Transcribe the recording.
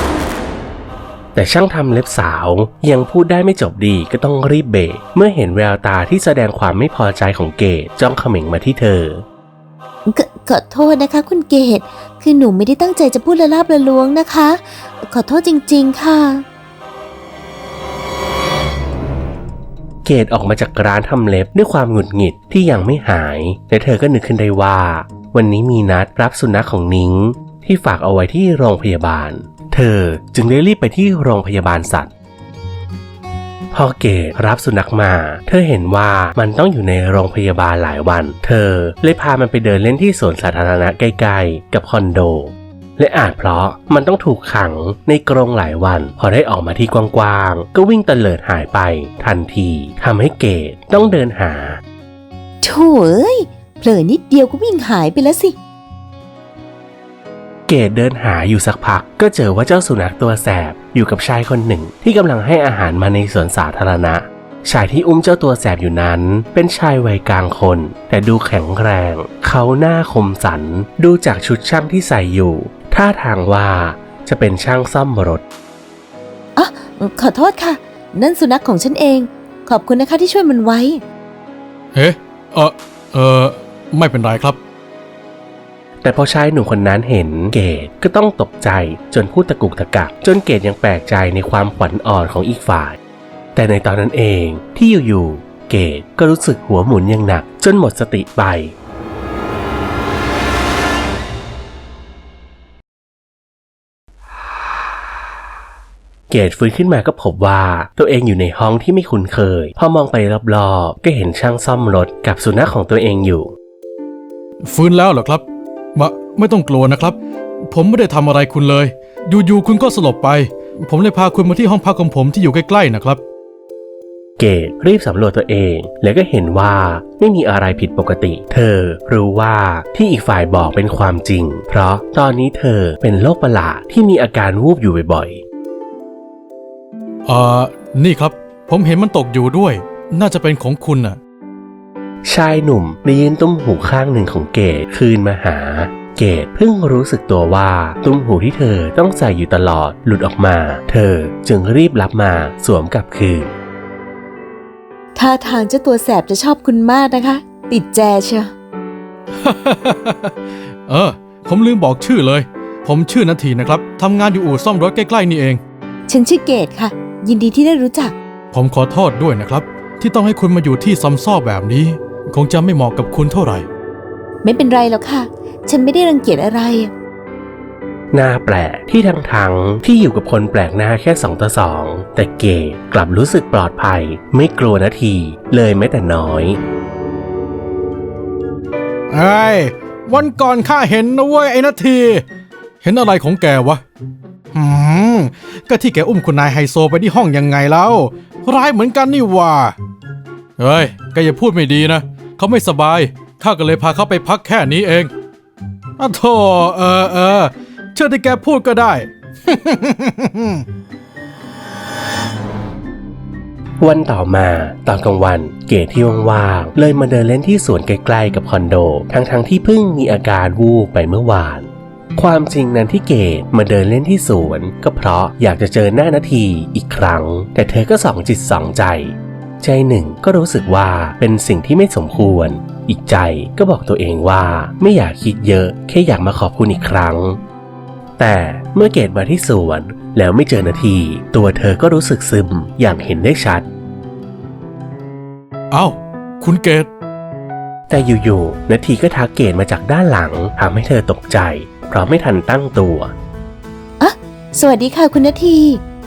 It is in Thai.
แต่ช่างทำเล็บสาวยังพูดได้ไม่จบดีก็ต้องรีบเบรกเมื่อเห็นแววตาที่แสดงความไม่พอใจของเกดจ้องเขม็งมาที่เธอ ขขอโทษนะคะ คุณเกดคือหนูไม่ได้ตั้งใจจะพูดละลาบละลวงนะคะ ขอโทษจริง ๆ ค่ะ เกดออกมาจากร้านทำเล็บด้วยความหงุดหงิดที่ยังไม่หาย และเธอก็นึกขึ้นได้ว่า วันนี้มีนัดรับสุนัขของนิ้ง ที่ฝากเอาไว้ที่โรงพยาบาล เธอจึงได้รีบไปที่โรงพยาบาลสัตว์ พอเกดรับสุนัขมา เธอเห็นว่ามันต้องอยู่ในโรงพยาบาลหลายวัน เธอเลยพามันไปเดินเล่นที่สวนสาธารณะใกล้ๆ กับคอนโด และอาจเพราะมันต้องถูกขังในกรงหลายวัน พอได้ออกมาที่กว้างๆ ก็วิ่งเตลิดหายไป ทันทีทำให้เกดต้องเดินหาโถ่เอ้ยเผลอนิดเดียวก็วิ่งหายไปแล้วสิ เกดเดินหาอยู่สักพัก ก็เจอว่าเจ้าสุนัขตัวแสบอยู่กับชายคนหนึ่ง ที่กำลังให้อาหารมาในสวนสาธารณะ ชายที่อุ้มเจ้าตัวแสบอยู่นั้น เป็นชายวัยกลางคน แต่ดูแข็งแรง เขาหน้าคมสัน ดูจากชุดช่างที่ใส่อยู่ท่าทางว่าจะเป็นช่างซ่อมรถขอโทษค่ะ นั่นสุนัขของฉันเอง ขอบคุณนะคะที่ช่วยมันไว้ เฮ้เออเออไม่เป็นไรครับ แต่พอชายหนุ่มคนนั้นเห็นเกดก็ต้องตกใจจนพูดตะกุกตะกักจนเกดยังแปลกใจในความขวัญอ่อนของอีกฝ่าย แต่ในตอนนั้นเองที่อยู่ๆเกดก็รู้สึกหัวหมุนอย่างหนัก จนหมดสติไปเกดฟื้นขึ้นมาก็พบว่าตัวเองอยู่ในห้องที่ไม่คุ้นเคย พอมองไปรอบๆ ก็เห็นช่างซ่อมรถกับสุนัขของตัวเองอยู่ ฟื้นแล้วเหรอครับ ไม่ต้องกลัวนะครับ ผมไม่ได้ทำอะไรคุณเลย อยู่ๆคุณก็สลบไป ผมเลยพาคุณมาที่ห้องพักของผมที่อยู่ใกล้ๆนะครับ เกดรีบสำรวจตัวเอง แล้วก็เห็นว่าไม่มีอะไรผิดปกติ เธอรู้ว่าที่อีกฝ่ายบอกเป็นความจริง เพราะตอนนี้เธอเป็นโรคประหลาดที่มีอาการวูบอยู่บ่อยเอ่อนี่ครับ ผมเห็นมันตกอยู่ด้วย น่าจะเป็นของคุณน่ะๆชายหนุ่มได้ยื่นตุ้มหูข้างหนึ่งของเกดคืนมาหา เกดเพิ่งรู้สึกตัวว่าตุ้มหูที่เธอต้องใส่อยู่ตลอดหลุดออกมา เธอจึงรีบรับมาสวมกลับคืนท่าทางเจ้าตัวแสบจะชอบคุณมากนะคะ ติดแจเชียว เออ ผมลืมบอกชื่อเลย ผมชื่อนาทีนะครับ ทำงานอยู่อู่ซ่อมรถใกล้ๆนี่เอง ฉันชื่อเกดค่ะ ยินดีที่ได้รู้จัก ผมขอโทษด้วยนะครับ ที่ต้องให้คุณมาอยู่ที่ซ้ำซ้อแบบนี้ คงจะไม่เหมาะกับคุณเท่าไหร่ ไม่เป็นไรหรอกค่ะ ฉันไม่ได้รังเกียจอะไร น่าแปลกที่ทั้งทั้งๆที่อยู่กับคนแปลกหน้าแค่สองต่อสองแต่เกดกลับรู้สึกปลอดภัย ไม่กลัวนาที เลยแม้แต่น้อยไอ้ยวันก่อนข้าเห็นนะเว้ยไอ้นาที เห็นอะไรของแกวะหืมก็ที่แกอุ้มคุณนายไฮโซไปที่ห้องยังไงแล้ว ร้ายเหมือนกันนี่หว่าเฮ้ยแกอย่าพูดไม่ดีนะ เขาไม่สบาย ข้าก็เลยพาเขาไปพักแค่นี้เอง อะโธ่เออเออเชื่อที่แกพูดก็ได้ วันต่อมาตอนกลางวันเกดที่ว่างๆเลยมาเดินเล่นที่สวนใกล้ๆกับคอนโด ทั้งๆที่เพิ่งมีอาการวูบไปเมื่อวาน ความจริงนั้นที่เกดมาเดินเล่นที่สวนก็เพราะอยากจะเจอหน้านาทีอีกครั้ง แต่เธอก็สองจิตสองใจ ใจหนึ่งก็รู้สึกว่าเป็นสิ่งที่ไม่สมควร อีกใจก็บอกตัวเองว่าไม่อยากคิดเยอะแค่อยากมาขอบคุณอีกครั้ง แต่เมื่อเกดมาที่สวนแล้วไม่เจอนาที ตัวเธอก็รู้สึกซึมอย่างเห็นได้ชัด เอ้า คุณเกตแต่อยู่ๆนาทีก็ทักเกดมาจากด้านหลังทำให้เธอตกใจ เพราะไม่ทันตั้งตัว สวัสดีค่ะคุณนาที